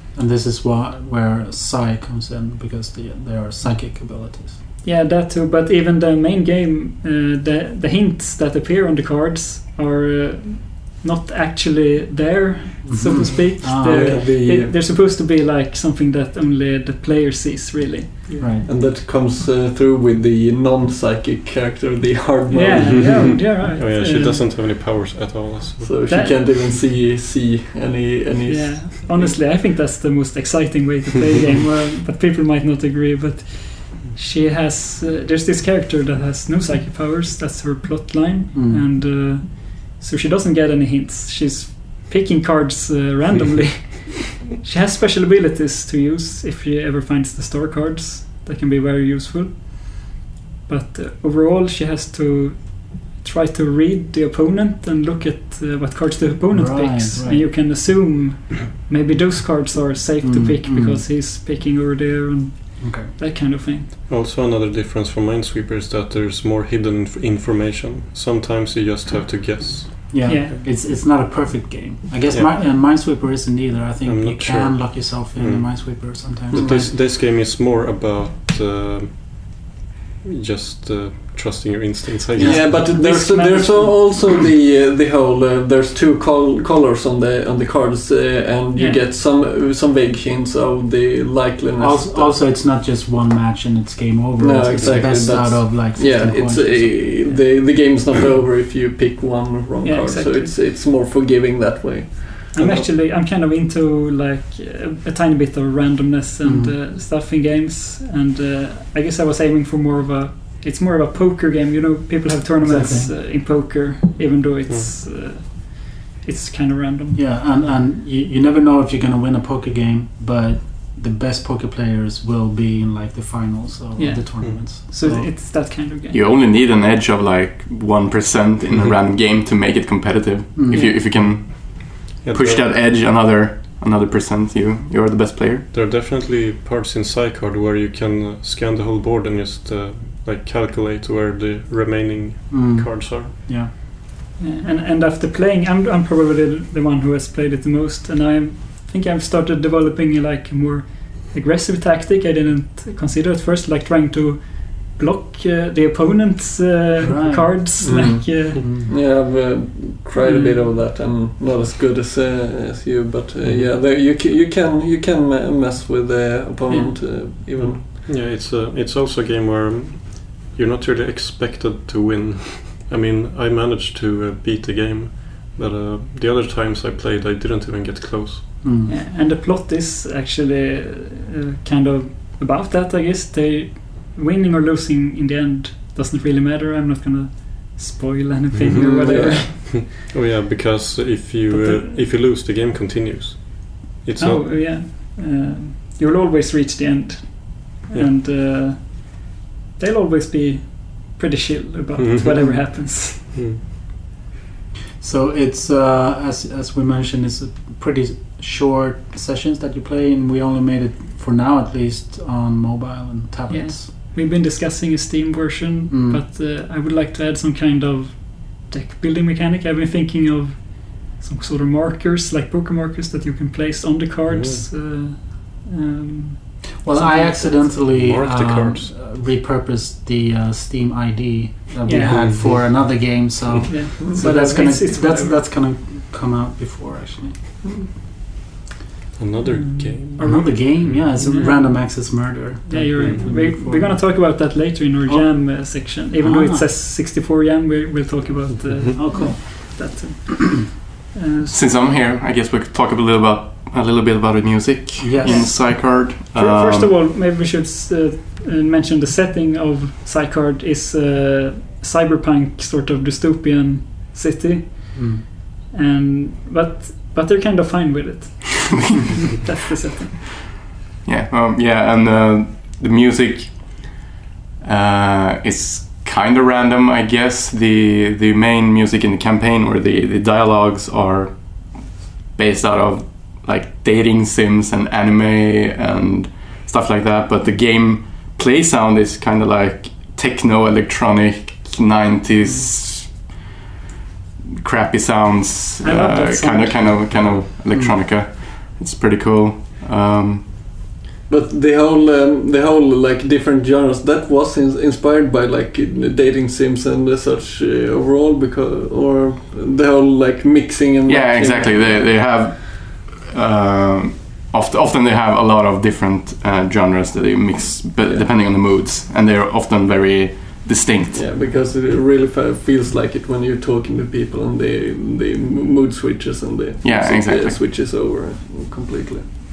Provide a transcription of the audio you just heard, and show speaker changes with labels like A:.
A: And this is why, where Psy comes in, because the, there are psychic abilities.
B: Yeah, that too. But even the main game, uh, the the hints that appear on the cards are uh, not actually there, so to
A: Mhm.
B: speak.
A: Ah,
B: they're,
A: okay.
C: The,
B: they- they're supposed to be like something that only the player sees, really.
A: Right.
C: and that comes uh, through with the non-psychic character, the hard mode.
B: Yeah, yeah, yeah, right.
D: Oh yeah, she
B: Uh,
D: doesn't have any powers at all. So.
C: So she can't even see see any any.
B: Yeah, honestly, I think that's the most exciting way to play a game. Well, but people might not agree. But she has uh, there's this character that has no psychic powers. That's her plot line,
A: Mm.
B: and uh, so she doesn't get any hints. She's picking cards uh, randomly. she has special abilities to use if she ever finds the store cards. That can be very useful. But uh, overall, she has to try to read the opponent and look at uh, what cards the opponent
A: Right,
B: picks,
A: right.
B: and you can assume maybe those cards are safe to
A: Mm,
B: pick
A: mm.
B: because he's picking over there and
A: Okay.
B: that kind of thing.
D: Also, another difference from Minesweeper is that there's more hidden inf- information. Sometimes you just have to guess.
A: Yeah.
B: Yeah.
A: It's it's not a perfect game. I guess
D: Yeah.
A: Mi- and Minesweeper isn't either. I think
D: I'm
A: you
D: not
A: can
D: sure.
A: lock yourself in
D: Mm.
A: a Minesweeper sometimes.
D: But this this game is more about uh, just uh, trusting your instincts. I guess.
C: Yeah, but there's
B: Risk
C: there's also the uh, the whole uh, there's two col- colors on the on the cards uh, and you
B: Yeah.
C: get some uh, some vague hints of the likeliness.
A: Also, also, it's not just one match and it's game over.
C: No,
A: it's,
C: exactly,
A: It's best
C: that's-
A: out of like 15
C: yeah, it's
A: points.
C: uh, the the game's not over if you pick one wrong
B: Yeah,
C: card, so
B: exactly.
C: it's it's more forgiving that way.
B: I'm
D: Uh,
B: actually I'm kind of into like a, a tiny bit of randomness and
A: Mhm.
B: uh, stuff in games, and uh, I guess I was aiming for more of a. It's more of a poker game, you know. People have tournaments
A: Exactly.
B: uh, in poker, even though it's uh, it's kind of random.
A: Yeah, and, and you, you never know if you're gonna win a poker game, but the best poker players will be in like the finals of
B: Yeah.
A: the tournaments.
B: So it's that kind of game.
E: You only need an edge of like one percent in a random game to make it competitive.
A: Mm.
E: If you if you can
D: Yeah,
E: push that edge another another percent, you you're the best player.
D: there are definitely parts in Psycard where you can uh, scan the whole board and just uh, like calculate where the remaining
A: Mm.
D: cards are.
A: Yeah.
B: Yeah, and and after playing, I'm I'm probably the, the one who has played it the most, and I think I've started developing a, like a more aggressive tactic. I didn't consider at first, like trying to block uh, the opponent's uh,
A: Right.
B: cards.
C: Mm.
B: Like uh,
C: Yeah, I've uh, tried a bit
B: Mm.
C: of that. I'm not as good as uh, as you, but uh,
D: Mhm.
C: yeah, there, you can you can you can mess with the opponent uh, even.
D: Yeah, it's a, it's also a game where um, you're not really expected to win. I mean, I managed to uh, beat the game, but uh, the other times I played, I didn't even get close.
A: Mm.
B: yeah, and the plot is actually uh, kind of about that. I guess they winning or losing in the end doesn't really matter. I'm not gonna spoil anything or
C: Mhm,
B: whatever.
C: yeah.
D: Oh yeah, because if you uh,
B: the-
D: if you lose, the game continues. It's
B: Oh
D: not.
B: yeah, uh, you'll always reach the end,
D: Yeah.
B: and uh, they'll always be pretty chill about
D: Mhm.
B: whatever happens.
D: Mm.
A: So it's uh, as as we mentioned, it's a pretty short sessions that you play, and we only made it for now at least on mobile and tablets.
B: We've been discussing a Steam version,
A: Mm.
B: but uh, I would like to add some kind of deck building mechanic. I've been thinking of some sort of markers, like poker markers that you can place on the cards. Uh, um,
A: Well,
B: Something
A: I accidentally um, uh, repurposed the uh, Steam ID that we
B: Yeah.
A: had for another game, so
B: yeah,
A: so
B: but
A: that's
B: uh,
A: gonna
B: it's, it's
A: that's
B: whatever.
A: that's gonna come out before actually.
D: Another
B: Mm.
D: game.
A: Another game, yeah, it's a
B: Yeah.
A: random access murder.
B: Yeah, you're right. We, we're gonna talk about that later in our
A: Oh.
B: jam uh, section. Even though
A: Ah.
B: it says 64 jam, we, we'll talk about uh,
A: Oh, cool.
B: that. too. Uh,
E: Since I'm here, I guess we could talk a little about a little bit about the music
A: Yes.
E: in Psycard.
B: fir- First
E: Um,
B: of all, maybe we should uh, uh, mention the setting of Psycard is a cyberpunk sort of dystopian city,
A: Mm.
B: and but but they're kind of fine with it. That's the setting.
E: Yeah, um, yeah, and uh, the music uh, is kind of random, I guess. The the main music in the campaign or the the dialogues are based out of like dating sims and anime and stuff like that. But the game play sound is kind of like techno electronic 90s crappy sounds,
B: I love that
E: uh,
B: sound.
E: kind of kind of kind of electronica. It's pretty cool. Um,
C: But the whole um, the whole like different genres that was in inspired by like dating sims and such uh, overall because or the whole like mixing and
E: Yeah,
C: matching.
E: exactly. They they have often often they have a lot of different uh, genres that they mix, but
C: Yeah.
E: depending on the moods, and they're often very distinct.
C: Yeah, because it really fe- feels like it when you're talking to people and the the mood switches and the
E: Yeah,
C: music,
E: exactly.
C: switches over completely.